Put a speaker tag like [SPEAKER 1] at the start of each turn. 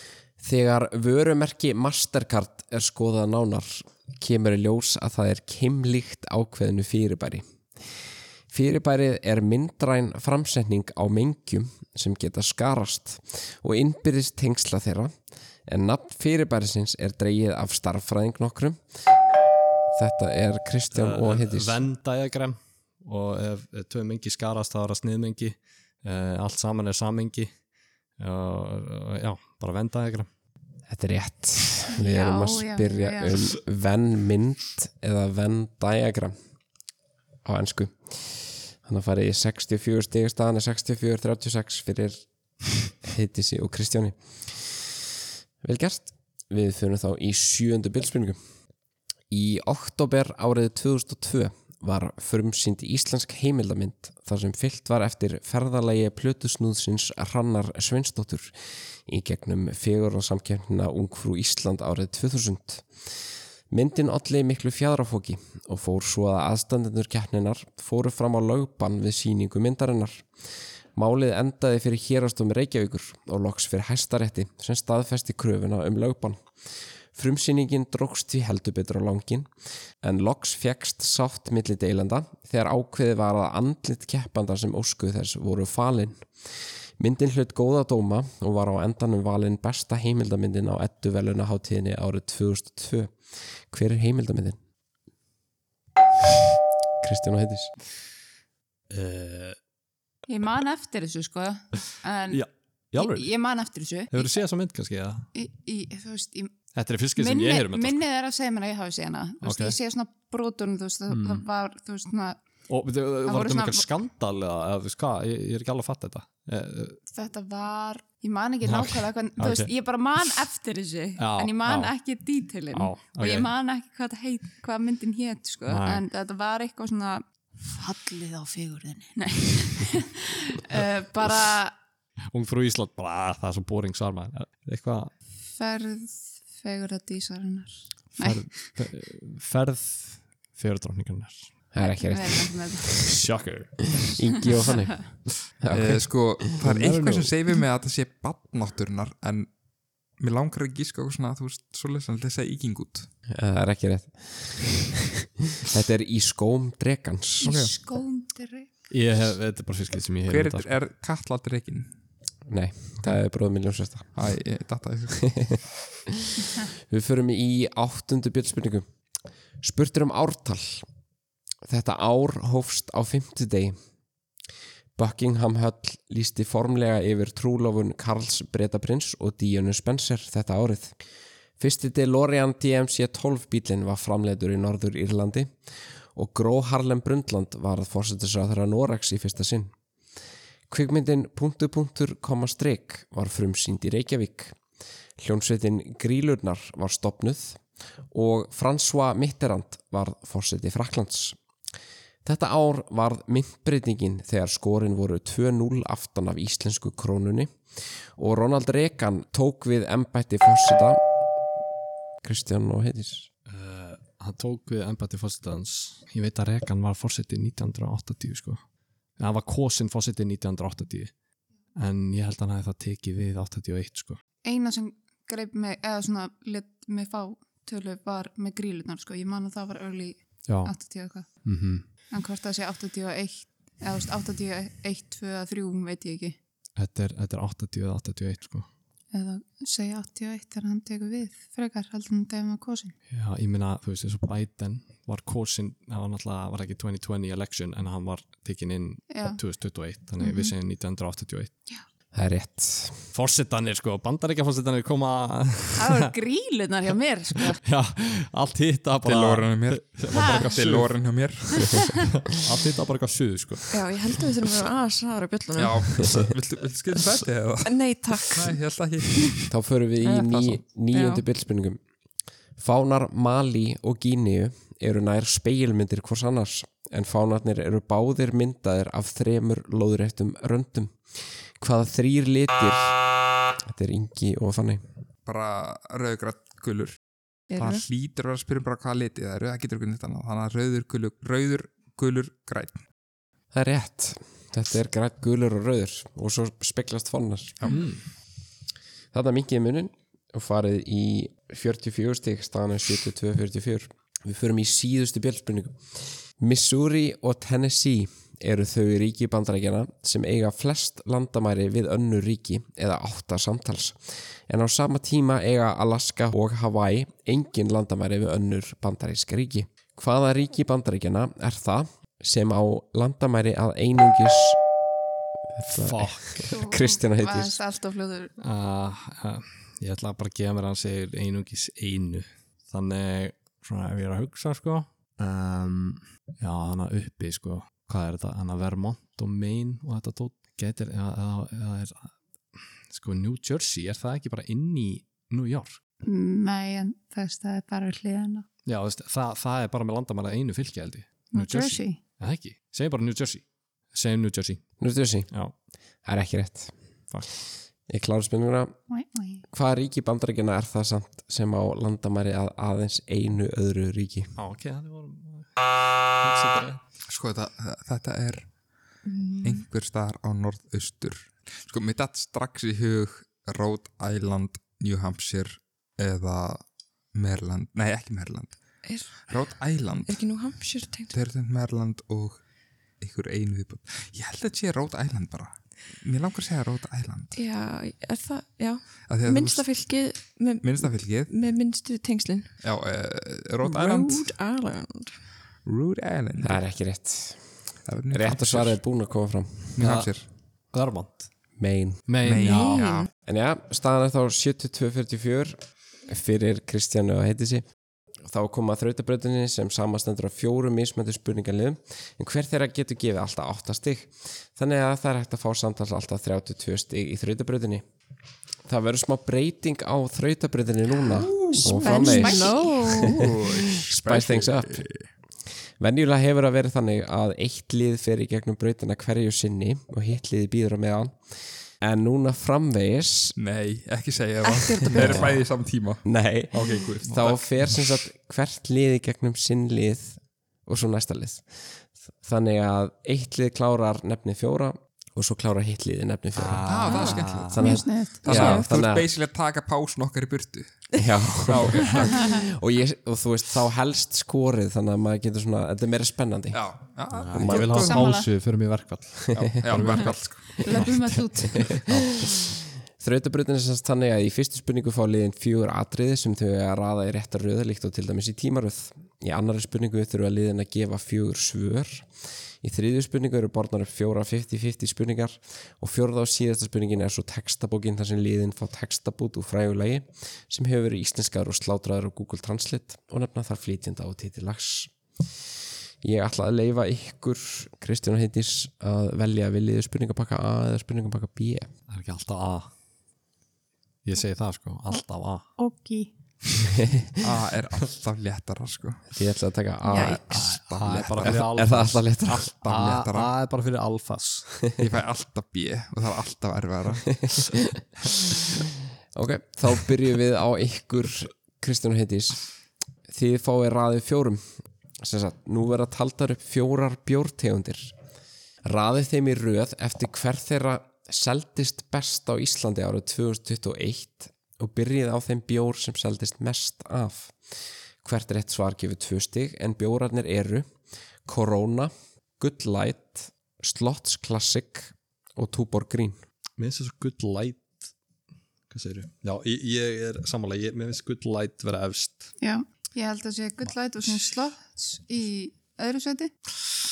[SPEAKER 1] Þegar vörumerki Mastercard er skoðað nánar kemur í ljós að það er kimlíkt ákveðinu fyrirbæri Fyrirbærið er myndræn framsetning á mengjum sem geta skarast og innbyrðist tengsla þeirra en nafn fyrirbærisins er dreigið af starffræðing nokkrum Þetta er Kristján og Hittis
[SPEAKER 2] Venn diagram og ef tvei mengi skarast þá er það sniðmengi uh, allt saman er samengi uh, já, bara Venn diagram
[SPEAKER 1] Þetta er rétt. Við
[SPEAKER 3] Já,
[SPEAKER 1] erum að
[SPEAKER 3] já,
[SPEAKER 1] spyrja
[SPEAKER 3] já.
[SPEAKER 1] um vennmynd eða venndiagram á ennsku. Þannig að farið í 64 stigastæðan er 64-36 fyrir Heitisi og Kristjáni. Vel gert. Við fyrir þá í sjöundu bylspilningu. Í oktober árið 2002 var frumsýnd íslensk heimildamynd þar sem fyllt var eftir ferðalagi plötusnúðsins Hrannar Sveinsdóttur í gegnum fegur og samkeppnina Ungfrú Ísland árið 2000. Myndin olli miklu fjadrafóki og fór svo að aðstandinur keppninar fóru fram á lögbann við síningu myndarinnar. Málið endaði fyrir hérastum Reykjavíkur og loks fyrir hæstarétti sem staðfesti kröfuna um lögbann. Frumsýningin drókst því heldur betur á langin en loks fjekst sátt milli deilanda þegar ákveðið var að andlit keppanda sem óskuð þess voru falinn. Myndin hlut góða dóma og var á endanum valinn besta heimildamyndin á ettu velunaháttíðinni árið 2002. Hver er heimildamyndin? Kristján og Heitis.
[SPEAKER 2] uh,
[SPEAKER 3] Eh, Ég man eftir þessu, sko. En
[SPEAKER 2] Já. Í alveg?
[SPEAKER 3] Ég, ég man eftir þessu
[SPEAKER 2] Hefur þú séð þessa mynd kannski? Eða?
[SPEAKER 3] í, í, þú veist, í,
[SPEAKER 2] Þetta er fyrskið sem
[SPEAKER 3] minni,
[SPEAKER 2] ég heyrum þetta. sko.
[SPEAKER 3] minnið er að segja mér að ég hafi séð hana Þú veist,
[SPEAKER 2] Ok. Mm.
[SPEAKER 3] ég sé svona brotunum þú veist, það, það var þú veist, svona,
[SPEAKER 2] Og veitu, var
[SPEAKER 3] voru
[SPEAKER 2] þetta um
[SPEAKER 3] svona-
[SPEAKER 2] eitthvað skandal eða, eða þú veist hvað, ég, ég er ekki alveg að fatta þetta. Eh, eh,
[SPEAKER 3] þetta var ég man ekki
[SPEAKER 2] Já, ok.
[SPEAKER 3] nákvæmlega hvern, þú
[SPEAKER 2] Ok.
[SPEAKER 3] veist, ég bara man eftir þessu
[SPEAKER 2] Já,
[SPEAKER 3] en ég man
[SPEAKER 2] já.
[SPEAKER 3] ekki dítilin
[SPEAKER 2] Já,
[SPEAKER 3] og
[SPEAKER 2] ok.
[SPEAKER 3] ég man ekki hvað, þetta heit, hvað myndin hét sko,
[SPEAKER 2] Nei.
[SPEAKER 3] en þetta var eitthvað svona
[SPEAKER 4] Fallið á fegurðinni.
[SPEAKER 3] uh, bara
[SPEAKER 2] Ung frú Ísland, bara "Ah, það er svo boring svar maður. Eitthvað
[SPEAKER 3] ferð fegur að dísarinnar
[SPEAKER 2] ferð, eh, ferð fjördróningarnar.
[SPEAKER 1] það er ekki
[SPEAKER 3] Við
[SPEAKER 1] rétt
[SPEAKER 3] erum ekki með þetta.
[SPEAKER 2] Shocker.
[SPEAKER 1] Ingi og þannig
[SPEAKER 5] okay. sko, það er
[SPEAKER 2] Never
[SPEAKER 5] eitthvað
[SPEAKER 2] know.
[SPEAKER 5] sem segir mig að það sé badnátturinnar en mér langar að gíska á eitthvað svona, þú veist, svolítið sem lesa íking út
[SPEAKER 1] Eh, það er ekki rétt þetta er í skóm dregans
[SPEAKER 3] Í skóndri
[SPEAKER 2] Ég hef, þetta er bara fyrskið sem ég
[SPEAKER 5] hver
[SPEAKER 2] heyrum
[SPEAKER 5] er,
[SPEAKER 2] þetta. sko.
[SPEAKER 5] er Katla Drekin?
[SPEAKER 1] nei, það er bróðum miljónsvesta
[SPEAKER 5] Æ, ég datta þessu
[SPEAKER 1] Við förum í áttundu bjöldspurningu. Spurtur um ártal. Þetta ár hófst á fimmtudegi. Buckingham Höll lísti formlega yfir trúlofun Karls Bretaprins og Díunu Spencer þetta árið. Fyrsti DeLorean DMC-12 bílinn var framleitur í Norður Írlandi og Gró Harlem Brundtland var að fórsetisra þeirra Norex í fyrsta sinn. Kvikmyndin punktu punktur koma streik var frumsýnd í Reykjavík. Hljómsveitin Grílurnar var stopnuð og François Mitterrand var fórseti Fraklands. Þetta ár varð myndbreytingin þegar skorin voru 2-0 aftan af íslensku krónunni og Ronald Reagan tók við embætti fórseta Kristján og Heiðis.
[SPEAKER 2] Hann tók við embætti fórsetans. Ég veit að Rekan var fórsetið 1980 sko. En Hann var kosin fórsetið 1980. En ég held að hann hefði það tekið við 81 sko.
[SPEAKER 3] eina sem greip mig eða svona let mig fá tölu var með grílunar sko, ég man að það var early
[SPEAKER 2] Já.
[SPEAKER 3] 80 eitthvað,
[SPEAKER 2] Mm
[SPEAKER 3] en hvort það sé 81 eða þú veist, 81, 2 eða 3 veit ég ekki,
[SPEAKER 2] þetta, er, þetta er 80 eða 81 sko.
[SPEAKER 3] eða segja 81 þegar hann tekur við, frekar heldur hann dæma kosin,
[SPEAKER 2] Já, ég minna, þú veist, eins og Biden var kosin, það var náttúrulega, var ekki 2020 election en hann var tekin inn
[SPEAKER 3] Já.
[SPEAKER 2] 2021, þannig við segjum 1981.
[SPEAKER 1] Það er rétt.
[SPEAKER 2] Fórsetanir sko, bandaríkja fórsetanir koma,
[SPEAKER 3] það voru grílunar hjá mér sko,
[SPEAKER 2] já, allt hitta bara,
[SPEAKER 5] Delorean hjá mér
[SPEAKER 2] suð.
[SPEAKER 5] Delorean hjá mér
[SPEAKER 2] allt hitta bara eitthvað suðu sko.
[SPEAKER 6] Já, ég held að við þurfum að vera aðeins aðra bjöllunum.
[SPEAKER 5] Já, viltu, viltu skilja þetta eða?
[SPEAKER 6] Nei, takk.
[SPEAKER 5] Nei, ég held ekki
[SPEAKER 1] Þá förum við í
[SPEAKER 6] Það er
[SPEAKER 1] ný,
[SPEAKER 6] það
[SPEAKER 1] nýjöndu
[SPEAKER 6] Já.
[SPEAKER 1] bildspurningum. Fánar Mali og Gíniu eru nær speilmyndir hvors annars en fánarnir eru báðir myndaðir af þremur lóðréttum röndum. Hvaða þrýr litir Þetta er Ingi og Fanny.
[SPEAKER 5] bara rauðgrætt gulur það hlýtur að vera að spyrja um bara hvað liti það eru, það getur ekki nýtt annað þannig að rauður, gulur, rauður, gulur, græn
[SPEAKER 1] Það er rétt. Þetta er grætt, gulur og rauður og svo speglast fánar.
[SPEAKER 2] Mm.
[SPEAKER 1] Þarna mingiði munin og farið í 44 stík staðan er 72-44. Við förum í síðustu bjöldspurningu. Missouri og Tennessee eru þau ríki bandarækjana sem eiga flest landamæri við önnu ríki eða átta samtals. En á sama tíma eiga Alaska og Hawaii engin landamæri við önnur bandaríska ríki. Hvaða ríki bandarækjana er það sem á landamæri að einungis
[SPEAKER 2] Fuck.
[SPEAKER 1] Kristjana heitir.
[SPEAKER 3] það er alltaf fljóður
[SPEAKER 2] Uh, uh, ég ætla bara að gefa mér að hann segir einungis einu, þannig svona ef ég er að hugsa sko, um, já, hann að uppi sko, hvað er þetta, hann að Vermont og Maine og þetta tótt, getur, eða, eða, eða er, sko New Jersey, er það ekki bara inn í New York?
[SPEAKER 3] nei, en þess það er bara hliðina
[SPEAKER 2] Já, þú veist, það, það er bara með landamæra einu fylki held ég.
[SPEAKER 3] New
[SPEAKER 2] Er
[SPEAKER 3] Jersey,
[SPEAKER 2] Það ekki, segjum bara New Jersey. Segjum New Jersey,
[SPEAKER 1] Nú ertu þessi?
[SPEAKER 2] já.
[SPEAKER 1] Það er ekki rétt.
[SPEAKER 2] Fuck.
[SPEAKER 1] Ég klára spurninguna.
[SPEAKER 3] Oi, oi.
[SPEAKER 1] Hvaða ríki bandaríkjana er það samt sem á landamæri að aðeins einu öðru ríki?
[SPEAKER 2] Já, ok, það vorum...
[SPEAKER 5] sko þetta, þetta er
[SPEAKER 6] Mm.
[SPEAKER 5] einhver staðar á norðaustur sko mér datt strax í hug Rhode Island, New Hampshire eða Maryland nei ekki Maryland,
[SPEAKER 6] Er,
[SPEAKER 5] Rhode Island
[SPEAKER 6] er ekki nú Hampshire tengt?
[SPEAKER 5] þeir eru tengt Maryland og einhver einu viðbútt ég held að þetta sé Rhode Island bara mér langar að segja Rhode Island
[SPEAKER 6] Já, er það, já.
[SPEAKER 5] Af því að þú
[SPEAKER 6] Minnsta
[SPEAKER 5] veist-
[SPEAKER 6] fylgið með,
[SPEAKER 5] minnsta fylgið
[SPEAKER 6] með minnstu tengslinn.
[SPEAKER 5] já, uh, Rhode Island
[SPEAKER 6] Rhode Island.
[SPEAKER 5] Rhode Island
[SPEAKER 1] Það er ekki rétt.
[SPEAKER 5] Það er New
[SPEAKER 1] Rétt að
[SPEAKER 5] Hampshire.
[SPEAKER 1] svarið er búin að koma fram.
[SPEAKER 5] New Hampshire
[SPEAKER 2] Vermont.
[SPEAKER 1] Main
[SPEAKER 2] Mein,
[SPEAKER 5] Nei,
[SPEAKER 2] já.
[SPEAKER 5] já.
[SPEAKER 1] En já, staðan er þá 72-44 fyrir Kristjánu og Heitísi. Þá koma þrautabrautinni sem samastendur af fjórum mismöndu spurningarliðum en hver þeirra getur gefið alltaf 8 stig. Þannig að það er hægt að fá samtals alltaf 32 stig í þrautabrautinni. Það verður smá breyting á þrautabrautinni núna og framvegis. Spice things up Venjulega hefur að verið þannig að eitt lið fer í gegnum brautina hverju sinni og hitt liði býður á meðan en núna framvegis
[SPEAKER 5] Nei, ekki segja það Þeir eru bæðið í saman tíma
[SPEAKER 1] Nei,
[SPEAKER 5] Ok, gúrið
[SPEAKER 1] þá fer sem sagt hvert lið í gegnum sinn lið og svo næsta lið þannig að eitt lið klárar nefni fjóra og svo klárar hitt liði nefni fjóra
[SPEAKER 5] ah, það er skemmtilegt
[SPEAKER 1] þannig að
[SPEAKER 3] sniðt.
[SPEAKER 1] Já,
[SPEAKER 5] Það er
[SPEAKER 1] þannig
[SPEAKER 5] svona
[SPEAKER 1] að-
[SPEAKER 5] basically að taka pásun okkar í burtu
[SPEAKER 1] Já, og, ég, og þú veist þá helst skorið þannig að maður getur svona, þetta er meira spennandi
[SPEAKER 5] Já, já, já,
[SPEAKER 2] Ég vil hafa
[SPEAKER 3] Sammála.
[SPEAKER 2] pásu fyrir mig verkvall
[SPEAKER 5] já, verkvall sko.
[SPEAKER 3] Löpum að þútt.
[SPEAKER 1] Þrautabrautin er semst þannig að í fyrstu spurningu fá liðin fjögur atriði sem þau eiga að raða í réttar röða líkt og til dæmis í tímaröð. Í annari spurningu þurfa liðin að gefa fjögur svör. Í þriðju spurningu eru borðnar upp fjóra 50-50 spurningar og fjórða og síðasta spurningin er svo textabókin þar sem liðin fá textabút úr frægulegi sem hefur verið íslenskar og slátraður á Google Translate og nefna þar flýtjenda á titilags. Ég ætla að leifa ykkur, Kristján og Heitís, að velja viljiðu spurningapakka A eða spurningapakka B.
[SPEAKER 2] Það er ekki alltaf A Ég segi það sko, alltaf A
[SPEAKER 3] Ok.
[SPEAKER 5] A er alltaf léttara sko.
[SPEAKER 1] Ég ætla að taka A
[SPEAKER 6] Jæks.
[SPEAKER 2] A er bara fyrir
[SPEAKER 1] Er það alltaf letra?
[SPEAKER 2] A,
[SPEAKER 5] Alltaf léttara
[SPEAKER 2] A er bara fyrir alfas
[SPEAKER 5] Ég fæ alltaf B og það er alltaf erfara
[SPEAKER 1] Ok, þá byrjum við á ykkur Kristján og Heitís Þið fáið raðið fjórum Sem sagt, nú verða taldar upp fjórar bjórtegundir Raðið þeim í röð eftir hver þeirra seldist best á Íslandi árið 2021 og byrjið á þeim bjór sem seldist mest af Hvert rétt svar gefur tvö stig en bjórarnir eru Corona, Good Light, Slots Classic og Tuborg Green
[SPEAKER 2] Mér finnst þessu good light Hvað segir þú? Já, ég, ég er samanlega, ég, mér finnst good light vera efst
[SPEAKER 3] Já, ég held að sé Good Light og sem Slots í öðru seti.